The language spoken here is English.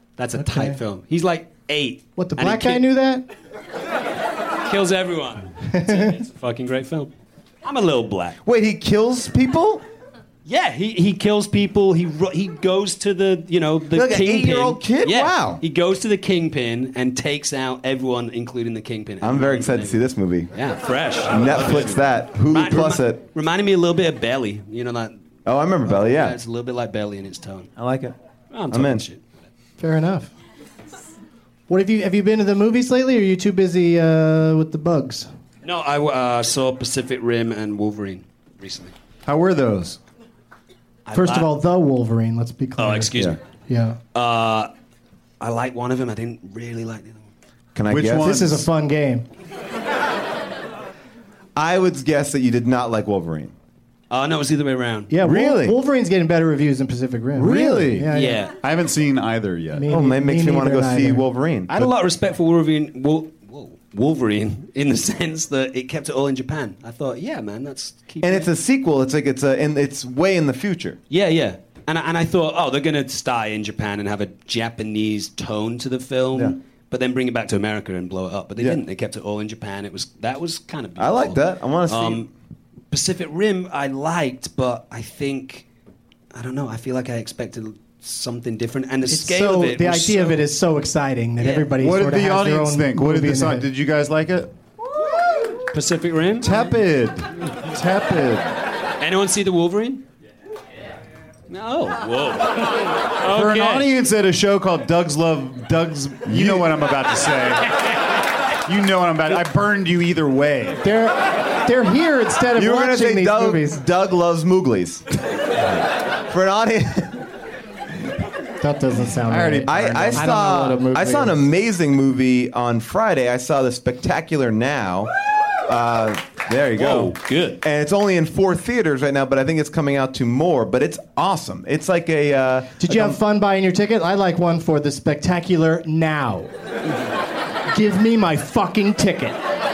That's a Okay. tight film. He's like eight. What the and he black guy ki- knew that? Kills everyone. It's a, it's a fucking great film. I'm a little black. Wait, he kills people. Yeah, he, he kills people. He ru- he goes to the you know the Like an kingpin. eight-year-old kid? Yeah. Wow. He goes to the kingpin and takes out everyone, including the kingpin. I'm very excited to see this movie. Yeah, fresh. Netflix that Hulu Remi- Plus remi- it. Reminded me a little bit of Belly. You know that. Oh, I remember Belly. Yeah, It's a little bit like Belly in its tone. I like it. I'm, I'm talking in. shit. Fair enough. What have you have you been to the movies lately? Or are you too busy uh, with the bugs? No, I uh, saw Pacific Rim and Wolverine recently. How were those? First of all, the Wolverine. Let's be clear. Oh, excuse Yeah. me. Yeah, I like one of them. I didn't really like the other one. Can I Which guess? one? this is a fun game. I would guess that you did not like Wolverine. Oh no, it was the other way around. Yeah, Wol- Really? Wolverine's getting better reviews than Pacific Rim. Really? Yeah. Yeah. I haven't seen either yet. Me- Oh, man, makes me, want to neither, go see neither. Wolverine. I had a lot of respect for Wolverine. Wol- Whoa. Wolverine in the sense that it kept it all in Japan. I thought, yeah, man, that's keep And it. it's a sequel. It's like it's a, and it's way in the future. Yeah, yeah. And I, and I thought, oh, they're going to stay in Japan and have a Japanese tone to the film, Yeah. but then bring it back to America and blow it up. But they Yeah. didn't. They kept it all in Japan. It was that was kind of. I Beautiful. Um, like that. I wanna see- Pacific Rim. I liked, but I think I don't know. I feel like I expected something different, and the scale so of it. the was idea so- of it is so exciting that Yeah. everybody What did sort of the has their audience own think? What did movie in the their song? head. Did you guys like it? Pacific Rim. Tepid, tepid. Anyone see the Wolverine? No. Whoa. For Okay. an audience at a show called Doug's Love, Doug's. You know what I'm about to say. You know what I'm about. I burned you either way. They're they're here instead of You were going to watching say these Doug, movies. Doug loves Mooglies. For an audience, That doesn't sound I already- right. I, I know saw what a movie I saw an is. amazing movie on Friday. I saw The Spectacular Now. Uh, there you go. Whoa, good. And it's only in four theaters right now, but I think it's coming out to more. But it's awesome. It's like a. Uh, Did you have fun buying your ticket? I like one for the spectacular now. Give me my fucking ticket.